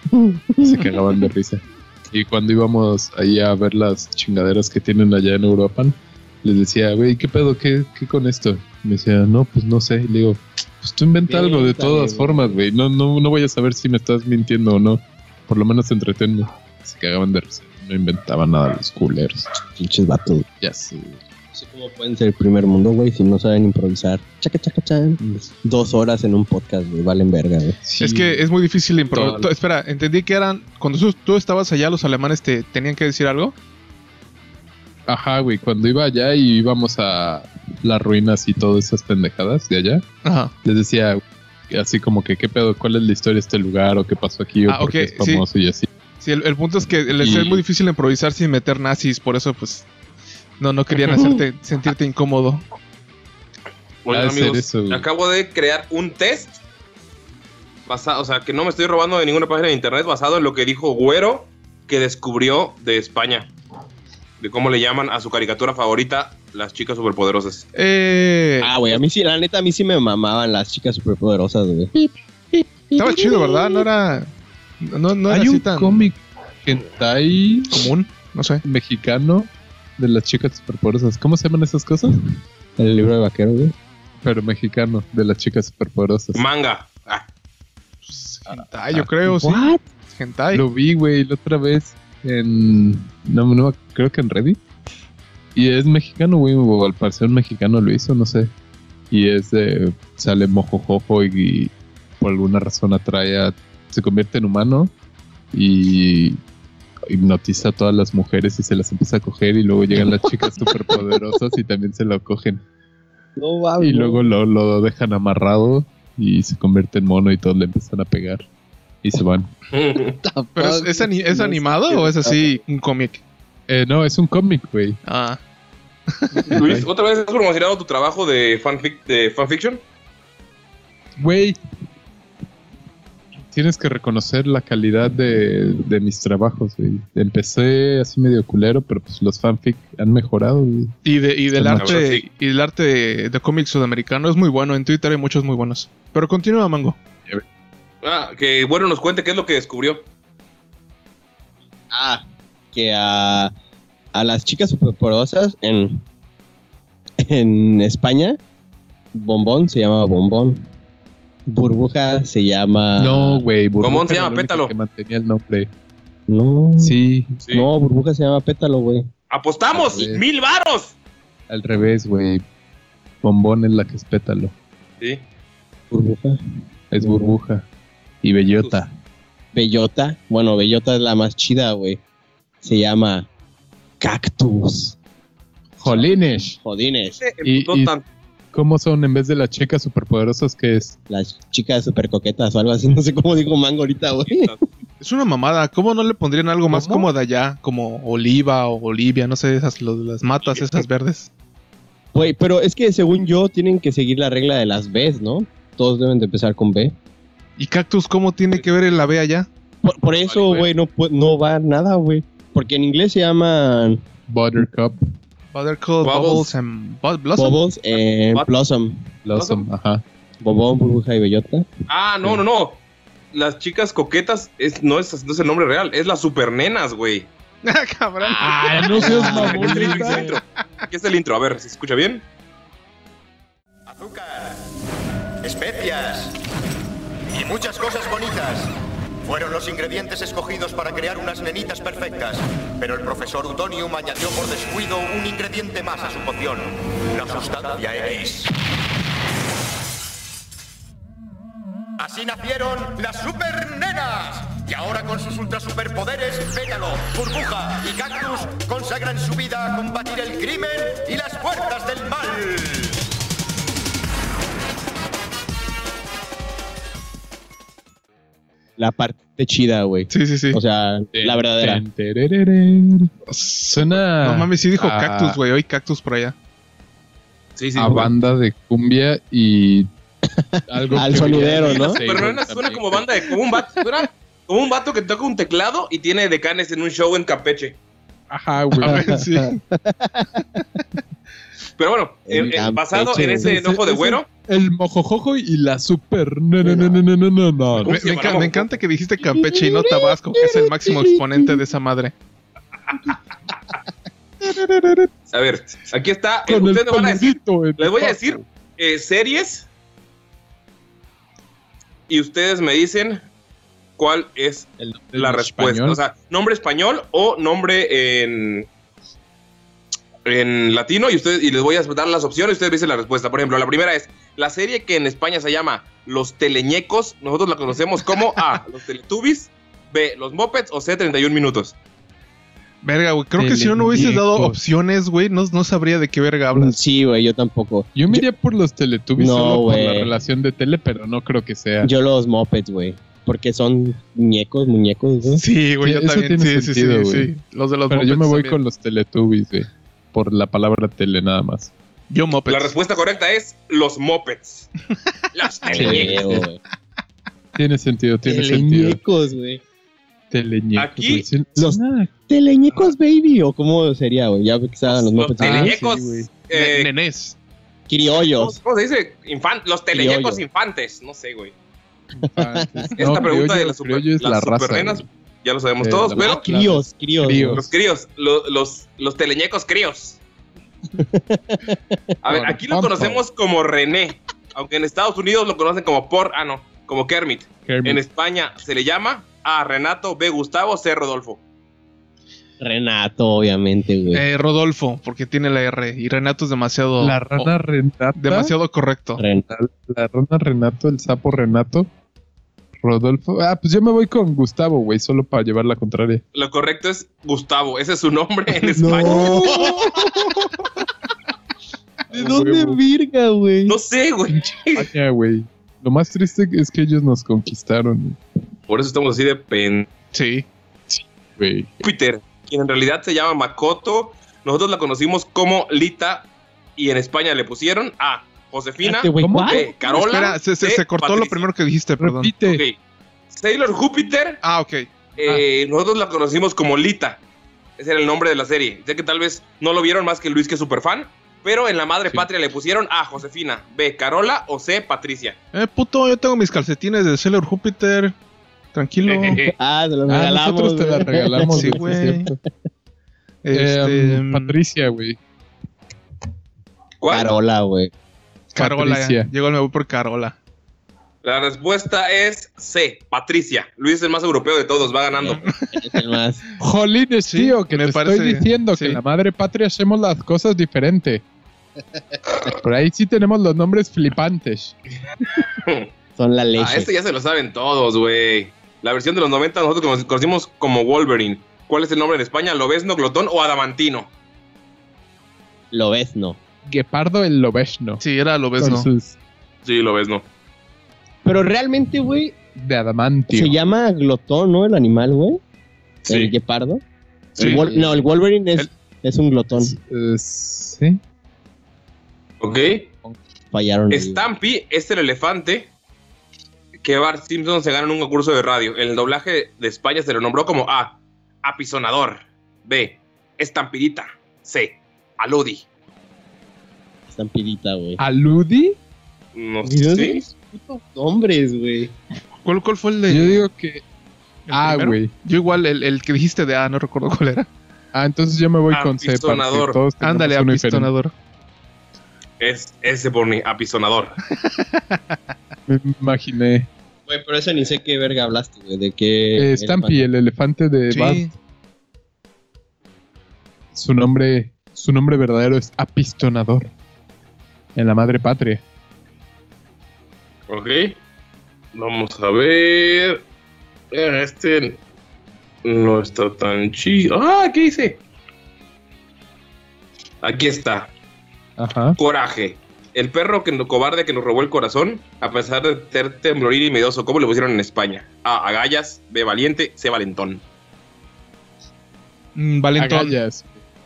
Y se cagaban de risa. Y cuando íbamos ahí a ver las chingaderas que tienen allá en Europa, les decía, güey, ¿qué pedo? ¿Qué, qué con esto? Y me decía, no, pues no sé. Y le digo, pues tú inventa algo de Invéntale, todas güey. formas, güey. No, no, no voy a saber si me estás mintiendo o no. Por lo menos entretenme. Se cagaban de risa. No inventaban nada los culeros. Pinches vatos. Ya sé. No sé cómo pueden ser el primer mundo, güey, si no saben improvisar. Chaca, chaca, chan. Dos horas en un podcast, güey. Valen verga, güey. Es que es muy difícil improvisar. Total. Espera, entendí que eran. Cuando tú- tú estabas allá, los alemanes te tenían que decir algo. Ajá, güey, cuando iba allá y íbamos a las ruinas y todas esas pendejadas de allá, Ajá. les decía así como que, ¿qué pedo? ¿Cuál es la historia de este lugar? ¿O qué pasó aquí? ¿O Ah, por qué ok, es famoso? Y así. Sí, el, el punto es que les es Y- muy difícil improvisar sin meter nazis, por eso, pues. No, no querían hacerte sentirte incómodo. Oigan, Ha de ser amigos, eso, güey. acabo de crear un test basado, o sea, que no me estoy robando de ninguna página de internet, basado en lo que dijo Güero que descubrió de España. De cómo le llaman a su caricatura favorita, las chicas superpoderosas. Eh, Ah, güey, a mí sí, la neta, a mí sí me mamaban las chicas superpoderosas, güey. estaba chido, ¿verdad? No era. No, no era Hay así un tan cómic hentai común, no sé. mexicano de las chicas superpoderosas. ¿Cómo se llaman esas cosas? El libro de vaquero, güey. Pero mexicano, de las chicas superpoderosas. Manga. Ah, Hentai, Ah, yo creo, sí. ¿What? Hentai. Lo vi, güey, la otra vez en. No, no, creo que en Reddit. Y es mexicano, güey, o al parecer un mexicano lo hizo, no sé. Y es de. Sale mojojojo y, y por alguna razón atrae a. Se convierte en humano y hipnotiza a todas las mujeres y se las empieza a coger y luego llegan las chicas superpoderosas y también se lo cogen. No mames. Y luego lo, lo dejan amarrado y se convierte en mono y todos le empiezan a pegar y se van. ¿Pero es, es ani- es animado o es así un cómic? Eh, no, es un cómic, güey. Ah, Luis, ¿otra vez has promocionado tu trabajo de, fanfic de fanfiction? Güey. Tienes que reconocer la calidad de, de mis trabajos, güey. Empecé así medio culero, pero pues los fanfic han mejorado, güey. y, de, y del Está arte macho, y del arte de, de cómics sudamericano es muy bueno. En Twitter hay muchos muy buenos. Pero continúa, Mango. Ah, que bueno, nos cuente qué es lo que descubrió. Ah, que a, a las chicas superpoderosas en, en España, Bombón se llama Bombón. Burbuja se llama. No, güey. Burbuja ¿Cómo se era llama? la única Pétalo. Que mantenía el nombre. No. Sí, Sí. No, Burbuja se llama Pétalo, güey. ¡Apostamos! Sí. ¡Mil varos! al revés, güey. Bombón es la que es pétalo. Sí. Burbuja. Es burbuja. Y bellota. Bellota. Bueno, Bellota es la más chida, güey. Se llama Cactus. Jolines. Jodines. Y- Emputó y- tanto. ¿Cómo son en vez de las chicas superpoderosas que es? Las chicas super coquetas o algo así. No sé cómo digo mango ahorita, güey. Es una mamada. ¿Cómo no le pondrían algo más ¿Cómo? cómodo allá? Como Oliva o Olivia, no sé, esas, lo- las matas, esas verdes. Güey, pero es que según yo tienen que seguir la regla de las Bs, ¿no? Todos deben de empezar con B. ¿Y Cactus cómo tiene que ver el ave allá? Por, por eso, Vale, güey, no, pu- no va nada, güey. Porque en inglés se llaman Buttercup. Buttercup, Bubbles. Bubbles, and Bu- Blossom. Bobos, eh, What? Blossom, Blossom. Ajá. Bobón, Burbuja y Bellota. Ah, no, no, no. Las chicas coquetas es, no, es, no es el nombre real, es las supernenas, güey. Ah, cabrón. no seas Ah, Aquí está Ah, el intro, aquí está el intro. Aquí está el intro, a ver, ¿se escucha bien? Azúcar, especias y muchas cosas bonitas. Fueron los ingredientes escogidos para crear unas nenitas perfectas, pero el profesor Utonium añadió por descuido un ingrediente más a su poción, la sustancia X. Así nacieron las supernenas. Y ahora con sus ultra superpoderes, Pétalo, Burbuja y Cactus consagran su vida a combatir el crimen y las fuerzas del mal. La parte chida, güey. Sí, sí, sí. O sea, la verdadera. Ten, terereren. Suena. no mames, sí dijo a- Cactus, güey. Hoy Cactus por allá. Sí, sí. A Ah, banda de cumbia y. Algo Al que- sonidero, ¿no? Sí, Pero no suena como banda de. Como un, vato, suena como un vato que toca un teclado y tiene decanes en un show en Campeche. Ajá, güey. Sí. Pero bueno, En en- en- Campeche, basado en ese güey. enojo de Ese- güero, El mojojojo y la super. No, no, no, no, no, no, no, no. Me, me enca- me encanta que dijiste Campeche y no Tabasco, que es el máximo exponente de esa madre. a ver, aquí está. eh, Con el ustedes me van a decir. panecito en Les voy a la decir eh, series. Y ustedes me dicen cuál es parte. la En respuesta. español. O sea, nombre español o nombre en, en latino. Y, ustedes, y les voy a dar las opciones y ustedes me dicen la respuesta. Por ejemplo, la primera es la serie que en España se llama Los Teleñecos. Nosotros la conocemos como A. Los Teletubbies. B. Los Mopeds. O C. 31 minutos. Verga, güey. Creo que si no, no hubieses dado opciones, güey, no, no sabría de qué verga hablas. Sí, güey, yo tampoco. Yo me iría por los Teletubbies No, solo por la güey. relación de tele, pero no creo que sea. Yo los mopeds, güey. Porque son muñecos, muñecos, güey. Sí, Sí, güey, yo eso también. tiene Sí, sentido, sí, sí, güey. sí. Los de los pero yo me Muppets voy también. con los Teletubbies, güey. Por la palabra tele nada más. Yo Muppets. La respuesta correcta es Los Mopeds. Los Teleñecos. Creo, güey. Tiene sentido, tiene sentido. Teleñecos, güey. Teleñecos. Aquí, güey. Sí, los- suena- Teleñecos, baby. ¿O cómo sería, güey? Ya que estaban ah, los Los, mopeds. Teleñecos. güey. eh, Ne- Nenés. ¿Cómo, Criollos. cómo se dice? Infan- los teleñecos Criollo. infantes. No sé, güey. infantes. Esta No, pregunta criollo- de las super, criollo es las la raza, supernenas, güey. ya lo sabemos Eh, todos, la- pero Críos, críos. Críos. güey. los críos, lo- los, los teleñecos críos. A ver, aquí lo Pampa. conocemos como René, aunque en Estados Unidos lo conocen como por, ah no, como Kermit. Kermit. En España se le llama a Renato, B Gustavo, C Rodolfo. Renato, obviamente, güey. Eh, Rodolfo, porque tiene la R. Y Renato es demasiado. La rana oh, Renata. demasiado correcto. Ren- La rana Renato, el sapo Renato. Rodolfo. Ah, pues yo me voy con Gustavo, güey, solo para llevar la contraria. Lo correcto es Gustavo, ese es su nombre en España. No, ¿De dónde virga, güey? sé, güey. España, güey. Lo más triste es que ellos nos conquistaron, Por eso estamos así de pen. Sí. güey. Júpiter, quien en realidad se llama Makoto. Nosotros la conocimos como Lita y en España le pusieron a Josefina, Este güey, ¿Cómo? ¿cuál? B. Carola. Espera, se, se- C. se cortó lo Patricia. primero que dijiste, perdón. Repite. Ok. Sailor Júpiter, Ah, ok. eh, nosotros la conocimos como Lita. Ese era el nombre de la serie. Sé que tal vez no lo vieron más que Luis, que es super fan. Pero en la madre Sí. patria le pusieron a Josefina, B. Carola o C. Patricia. Eh, puto, yo tengo mis calcetines de Sailor Júpiter. Tranquilo. Ah, se los Ah, regalamos. nosotros te la güey. regalamos, Sí, güey. sí es güey. cierto. Este, Eh, um, Patricia, güey. ¿Cuál? Carola, güey. Carola. Patricia. Llegó el me voy por Carola. La respuesta es C. Patricia. Luis es el más europeo de todos, va Ah, ganando. Este Es el más. Jolines, Sí, tío, que me te parece estoy bien. diciendo Sí. que en la madre patria hacemos las cosas diferente. Por ahí sí tenemos los nombres flipantes. Son la Ah, leche. este ya se lo saben todos, güey. La versión de los 90 nosotros nos conocimos como Wolverine. ¿Cuál es el nombre en España? ¿Lobezno, Glotón o Adamantino? Lo ves, no. Guepardo el Lobesno. Sí, era lo ves, con ¿no? sus Sí, Lobezno. Pero realmente, güey, de adamantio. se llama glotón, ¿no? El animal, güey. Sí. El guepardo. Sí. El wol- no, el Wolverine es, El- es un glotón. Eh, sí. ¿Ok? Fallaron. ahí, güey. Stampy es el elefante que Bart Simpson se gana en un concurso de radio. En el doblaje de España se lo nombró como A. Apisonador. B. Estampidita. C. Aludi. Estampidita, güey. Ah, ¿Aludi? No ¿Y sé. dónde esos putos nombres, güey? ¿Cuál, cuál fue el de.? Yo digo que. el Ah, primero? güey. Yo igual, el, el que dijiste de A, no recuerdo cuál era. Ah, entonces yo me voy con C. porque Apistonador. todos tenemos Ándale, uno diferente. apistonador. Es ese por mí, apisonador. Me imaginé. Güey, pero eso ni sé qué verga hablaste, güey. De qué. Eh, Stampy, el elefante de Bart. Sí. Su nombre, su nombre verdadero es Apistonador. En la madre patria. Ok. Vamos a ver. Eh, Este no está tan chido. Ah, ¿qué hice? Aquí está. Ajá. Coraje. El perro que, cobarde que nos robó el corazón, a pesar de ser tembloril y miedoso, ¿cómo le pusieron en España? A. Agallas. B. Valiente. C. Valentón. Mm, Valentón. Agallas.